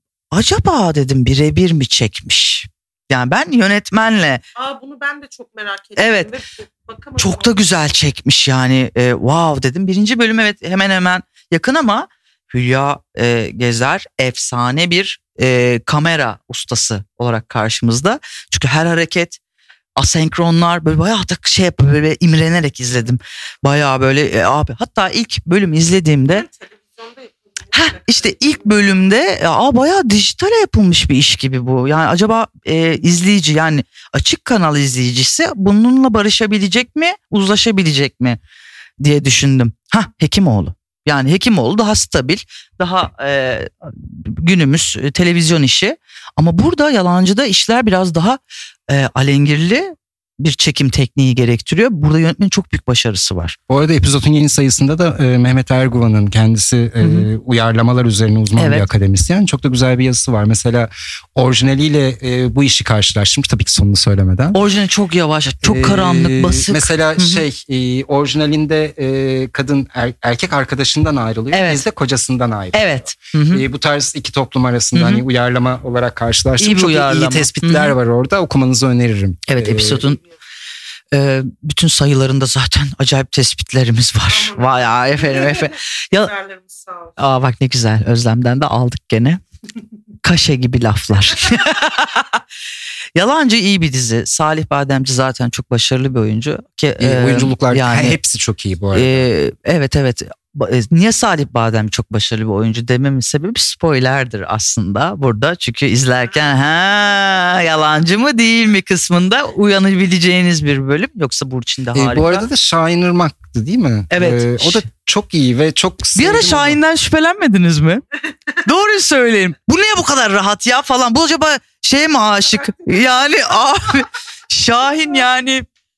acaba dedim birebir mi çekmiş? Yani ben yönetmenle Aa, bunu ben de çok merak ettim. Evet. ve bakamadım. çok da güzel çekmiş yani e, wow dedim. Birinci bölüm evet hemen hemen yakın ama Hülya e, Gezer efsane bir e, kamera ustası olarak karşımızda. Çünkü her hareket asenkronlar böyle bayağı da şey yapıp böyle imrenerek izledim. Bayağı böyle e, abi hatta ilk bölüm izlediğimde Heh, işte ilk bölümde aa bayağı dijitale yapılmış bir iş gibi bu. Yani acaba e, izleyici yani açık kanal izleyicisi bununla barışabilecek mi, uzlaşabilecek mi diye düşündüm. Ha Hekimoğlu. Yani Hekimoğlu daha stabil, daha e, günümüz e, televizyon işi. Ama burada yalancıda işler biraz daha e, alengirli bir çekim tekniği gerektiriyor. Burada yönetmenin çok büyük başarısı var. Bu arada epizodun yeni sayısında da e, Mehmet Erguvan'ın kendisi e, uyarlamalar üzerine uzman Evet. bir akademisyen. Çok da güzel bir yazısı var. Mesela orijinaliyle e, bu işi karşılaştırmış tabii ki sonunu söylemeden. Orijinal çok yavaş, çok Ee, karanlık, basık. Mesela Hı hı. şey e, orijinalinde e, kadın er- erkek arkadaşından ayrılıyor. Evet. Bizde kocasından ayrılıyor. Evet. Hı hı. E, bu tarz iki toplum arasında Hı hı. hani uyarlama olarak karşılaştım. İyi bir Çok iyi- iyi uyarlama. tespitler Hı hı. var orada. Okumanızı öneririm. Evet Ee, e, bütün sayılarında zaten acayip tespitlerimiz var. Vay ya efendim efendim. Ya, aa bak ne güzel Özlem'den de aldık gene. Kaşe gibi laflar. Yalancı iyi bir dizi. Salih Bademci zaten çok başarılı bir oyuncu. Ki, e, oyunculuklar yani hepsi çok iyi bu arada. e, evet evet. E, Niye Salih Badem çok başarılı bir oyuncu dememin sebebi spoilerdir aslında burada. Çünkü izlerken ha yalancı mı değil mi kısmında uyanabileceğiniz bir bölüm. Yoksa Burçin de E, harika. bu arada da Şahin Irmak'tı değil mi? Evet. E, o da çok iyi ve çok bir ara sevdim onu. Şahin'den şüphelenmediniz mi? Doğruyu söyleyin. Bu niye bu kadar rahat ya falan. Bu acaba şeye mi aşık? Yani abi Şahin yani